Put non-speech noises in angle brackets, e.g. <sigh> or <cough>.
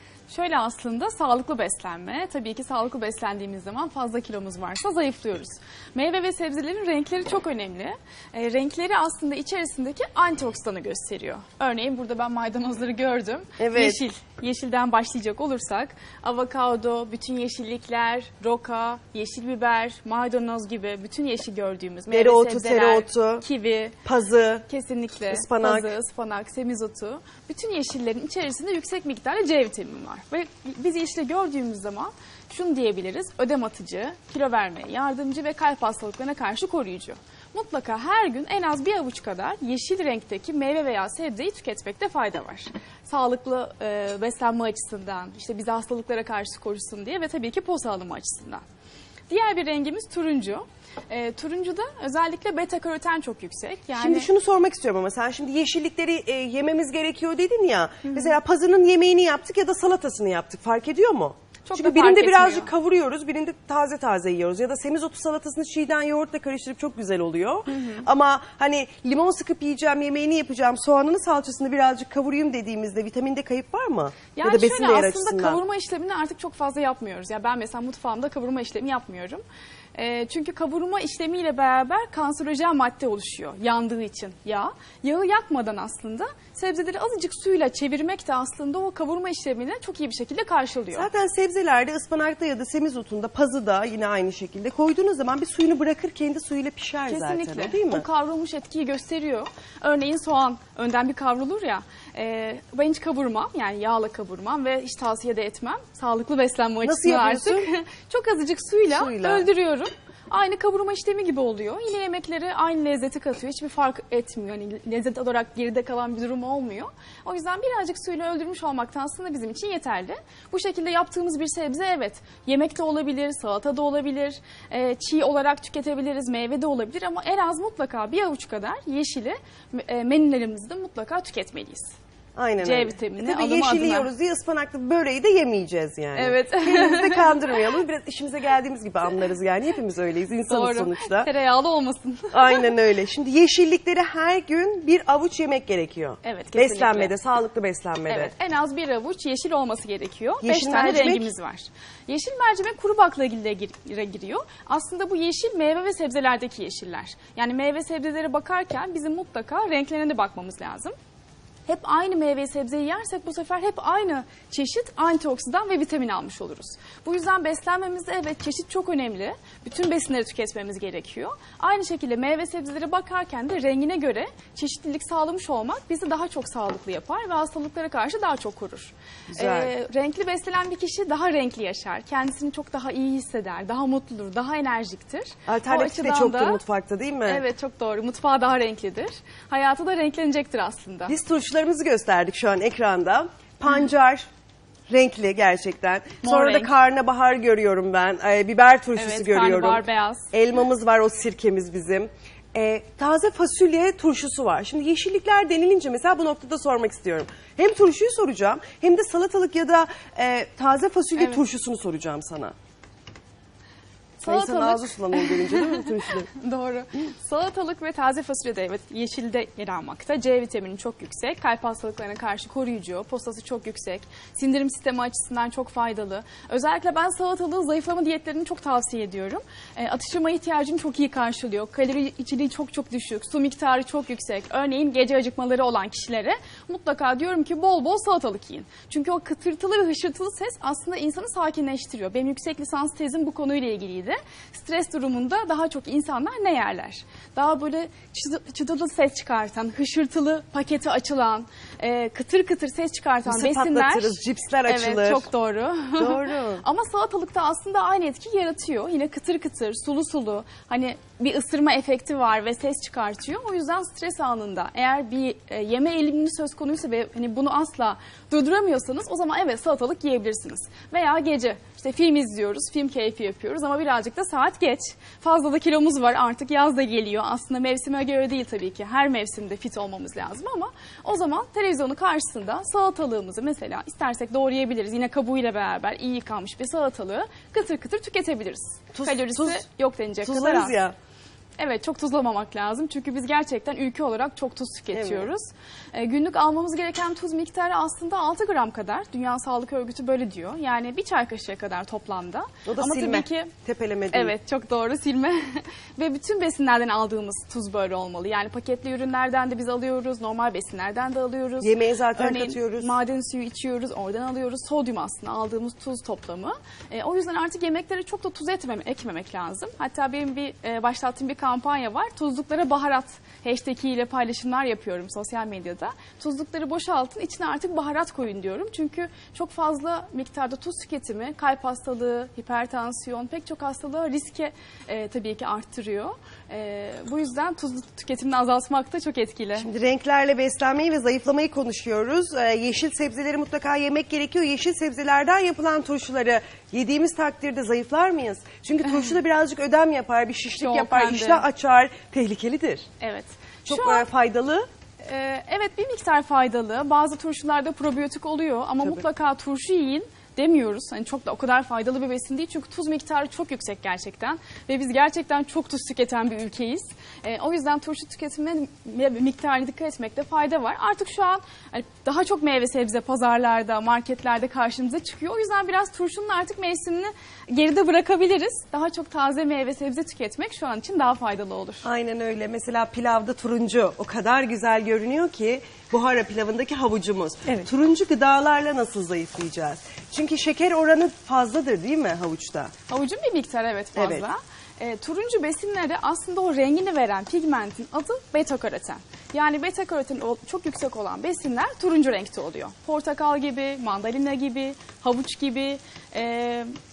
Şöyle aslında sağlıklı beslenme. Tabii ki sağlıklı beslendiğimiz zaman fazla kilomuz varsa zayıflıyoruz. Meyve ve sebzelerin renkleri çok önemli. E, renkleri aslında içerisindeki antioksidanı gösteriyor. Örneğin burada ben maydanozları gördüm. Evet. Yeşil. Yeşilden başlayacak olursak avokado, bütün yeşillikler, roka, yeşil biber, maydanoz gibi bütün yeşil gördüğümüz meyve Dereotu, sebzeler, tereotu. kivi, Pazı, Kesinlikle. Ispanak. Pazı, ıspanak, semizotu. Bütün yeşillerin içerisinde yüksek miktarda C vitamini var. Ve biz yeşili gördüğümüz zaman şunu diyebiliriz. Ödem atıcı, kilo vermeye yardımcı ve kalp hastalıklarına karşı koruyucu. Mutlaka her gün en az bir avuç kadar yeşil renkteki meyve veya sebzeyi tüketmekte fayda var. Sağlıklı e, beslenme açısından, işte bizi hastalıklara karşı korusun diye ve tabii ki poz alımı açısından. Diğer bir rengimiz turuncu. E, turuncuda özellikle beta karoten çok yüksek. Yani Şimdi şunu sormak istiyorum ama sen şimdi yeşillikleri e, yememiz gerekiyor dedin ya. Mesela pazının yemeğini yaptık ya da salatasını yaptık. Fark ediyor mu? Çok Çünkü da birinde fark birazcık etmiyor. kavuruyoruz, birinde taze taze yiyoruz. Ya da semizotu salatasını çiğden yoğurtla karıştırıp çok güzel oluyor. Ama hani limon sıkıp yiyeceğim, yemeğini yapacağım, soğanını salçasını birazcık kavurayım dediğimizde vitaminde kayıp var mı? Yani ya da besin şöyle aslında açısından. kavurma işlemini artık çok fazla yapmıyoruz. Ya ben mesela mutfağımda kavurma işlemi yapmıyorum. Ee, çünkü kavurma işlemiyle beraber kanserojen madde oluşuyor yandığı için yağ. Yağı yakmadan aslında sebzeleri azıcık suyla çevirmek de aslında o kavurma işlemini çok iyi bir şekilde karşılıyor. Zaten sebzelerde ıspanakta ya da semizotunda pazıda yine aynı şekilde koyduğunuz zaman bir suyunu bırakır kendi suyuyla pişer Kesinlikle. zaten o değil mi? O kavrulmuş etkiyi gösteriyor. Örneğin soğan önden bir kavrulur ya. e, ben hiç kavurmam yani yağla kavurmam ve hiç tavsiye de etmem. Sağlıklı beslenme Nasıl açısından yapıyorsun? artık. <laughs> Çok azıcık suyla, Suyla. öldürüyorum. Aynı kavurma işlemi gibi oluyor. Yine yemeklere aynı lezzeti katıyor. Hiçbir fark etmiyor. Yani lezzet olarak geride kalan bir durum olmuyor. O yüzden birazcık suyla öldürmüş olmak da aslında bizim için yeterli. Bu şekilde yaptığımız bir sebze evet yemekte olabilir, salata da olabilir, e, çiğ olarak tüketebiliriz, meyve de olabilir ama en az mutlaka bir avuç kadar yeşili e, menülerimizde mutlaka tüketmeliyiz. Aynen C öyle. vitamini E Tabii adım yeşil adıma. yiyoruz diye ıspanaklı böreği de yemeyeceğiz yani. Evet. <laughs> Kendimizi de kandırmayalım. Biraz işimize geldiğimiz gibi anlarız yani. Hepimiz öyleyiz. insanız Doğru. sonuçta. Tereyağlı olmasın. <laughs> Aynen öyle. Şimdi yeşillikleri her gün bir avuç yemek gerekiyor. Evet, kesinlikle. Beslenmede, sağlıklı beslenmede. Evet, en az bir avuç yeşil olması gerekiyor. Yeşil Beş tane mercimek? rengimiz var. Yeşil mercimek kuru baklagille gir- giriyor. Aslında bu yeşil meyve ve sebzelerdeki yeşiller. Yani meyve sebzelere bakarken bizim mutlaka renklerine de bakmamız lazım. Hep aynı meyve sebzeyi yersek bu sefer hep aynı çeşit antioksidan ve vitamin almış oluruz. Bu yüzden beslenmemizde evet çeşit çok önemli. Bütün besinleri tüketmemiz gerekiyor. Aynı şekilde meyve sebzelere bakarken de rengine göre çeşitlilik sağlamış olmak bizi daha çok sağlıklı yapar ve hastalıklara karşı daha çok korur. Güzel. Ee, renkli beslenen bir kişi daha renkli yaşar. Kendisini çok daha iyi hisseder, daha mutludur, daha enerjiktir. Alternatif de çoktur da- mutfakta değil mi? Evet çok doğru. Mutfağı daha renklidir. Hayatı da renklenecektir aslında. Biz turşularımızı gösterdik şu an ekranda. Pancar renkli gerçekten. Mor Sonra da renk. karnabahar görüyorum ben. Ee, biber turşusu Evet, görüyorum. karnabahar beyaz. Elmamız var o sirkemiz bizim. Ee, taze fasulye turşusu var. Şimdi yeşillikler denilince mesela bu noktada sormak istiyorum. Hem turşuyu soracağım hem de salatalık ya da e, taze fasulye Evet. turşusunu soracağım sana. İnsanın Salatalık. ağzı sulanıyor görünce değil mi turşuları? <laughs> Doğru. Salatalık ve taze fasulye de evet yeşilde yer almakta. C vitamini çok yüksek. Kalp hastalıklarına karşı koruyucu. Postası çok yüksek. Sindirim sistemi açısından çok faydalı. Özellikle ben salatalığı zayıflama diyetlerini çok tavsiye ediyorum. E, atıştırma ihtiyacını çok iyi karşılıyor. Kalori içeriği çok çok düşük. Su miktarı çok yüksek. Örneğin gece acıkmaları olan kişilere mutlaka diyorum ki bol bol salatalık yiyin. Çünkü o kıtırtılı ve hışırtılı ses aslında insanı sakinleştiriyor. Benim yüksek lisans tezim bu konuyla ilgiliydi. Stres durumunda daha çok insanlar ne yerler? Daha böyle çıtılı ses çıkartan, hışırtılı paketi açılan, e, kıtır kıtır ses çıkartan Mısır besinler. patlatırız, cipsler açılır. Evet çok doğru. Doğru. <laughs> Ama salatalıkta aslında aynı etki yaratıyor. Yine kıtır kıtır, sulu sulu. Hani bir ısırma efekti var ve ses çıkartıyor. O yüzden stres anında eğer bir e, yeme eğilimini söz konuysa ve hani bunu asla durduramıyorsanız o zaman evet salatalık yiyebilirsiniz. Veya gece işte film izliyoruz, film keyfi yapıyoruz ama birazcık da saat geç. Fazla da kilomuz var artık yaz da geliyor. Aslında mevsime göre değil tabii ki. Her mevsimde fit olmamız lazım ama o zaman televizyonun karşısında salatalığımızı mesela istersek doğrayabiliriz. Yine kabuğuyla beraber iyi yıkanmış bir salatalığı kıtır kıtır tüketebiliriz. Tuz- Kalorisi tuz- yok denecek kadar az. ya. Evet çok tuzlamamak lazım. Çünkü biz gerçekten ülke olarak çok tuz tüketiyoruz. E, günlük almamız gereken tuz miktarı aslında 6 gram kadar. Dünya Sağlık Örgütü böyle diyor. Yani bir çay kaşığı kadar toplamda. O da Ama silme. tabii ki Tepeleme değil. Evet çok doğru silme <laughs> ve bütün besinlerden aldığımız tuz böyle olmalı. Yani paketli ürünlerden de biz alıyoruz, normal besinlerden de alıyoruz. Yemeğe zaten Örneğin katıyoruz. maden suyu içiyoruz, oradan alıyoruz. Sodyum aslında aldığımız tuz toplamı. E, o yüzden artık yemeklere çok da tuz etmeme, ekmemek lazım. Hatta benim bir e, başlattığım bir kampanya var. Tuzluklara baharat hashtag ile paylaşımlar yapıyorum sosyal medyada. Tuzlukları boşaltın, içine artık baharat koyun diyorum. Çünkü çok fazla miktarda tuz tüketimi kalp hastalığı, hipertansiyon pek çok hastalığı riske e, tabii ki arttırıyor. E, bu yüzden tuz tüketimini azaltmak da çok etkili. Şimdi renklerle beslenmeyi ve zayıflamayı konuşuyoruz. Ee, yeşil sebzeleri mutlaka yemek gerekiyor. Yeşil sebzelerden yapılan turşuları yediğimiz takdirde zayıflar mıyız? Çünkü turşu da <laughs> birazcık ödem yapar, bir şişlik Çok yapar, hem de. iştah açar. Tehlikelidir. Evet. Çok Şu an- faydalı. Ee, evet bir miktar faydalı. Bazı turşularda probiyotik oluyor ama Tabii. mutlaka turşu yiyin demiyoruz. Hani çok da o kadar faydalı bir besin değil çünkü tuz miktarı çok yüksek gerçekten ve biz gerçekten çok tuz tüketen bir ülkeyiz. Ee, o yüzden turşu tüketimine miktarına dikkat etmekte fayda var. Artık şu an hani daha çok meyve sebze pazarlarda, marketlerde karşımıza çıkıyor. O yüzden biraz turşunun artık mevsimini geride bırakabiliriz. Daha çok taze meyve sebze tüketmek şu an için daha faydalı olur. Aynen öyle. Mesela pilavda turuncu o kadar güzel görünüyor ki buhara pilavındaki havucumuz. Evet. Turuncu gıdalarla nasıl zayıflayacağız? Çünkü şeker oranı fazladır değil mi havuçta? Havucun bir miktar evet fazla. Evet. E, turuncu besinlere aslında o rengini veren pigmentin adı beta karoten. Yani beta karoten çok yüksek olan besinler turuncu renkte oluyor. Portakal gibi, mandalina gibi, havuç gibi. e,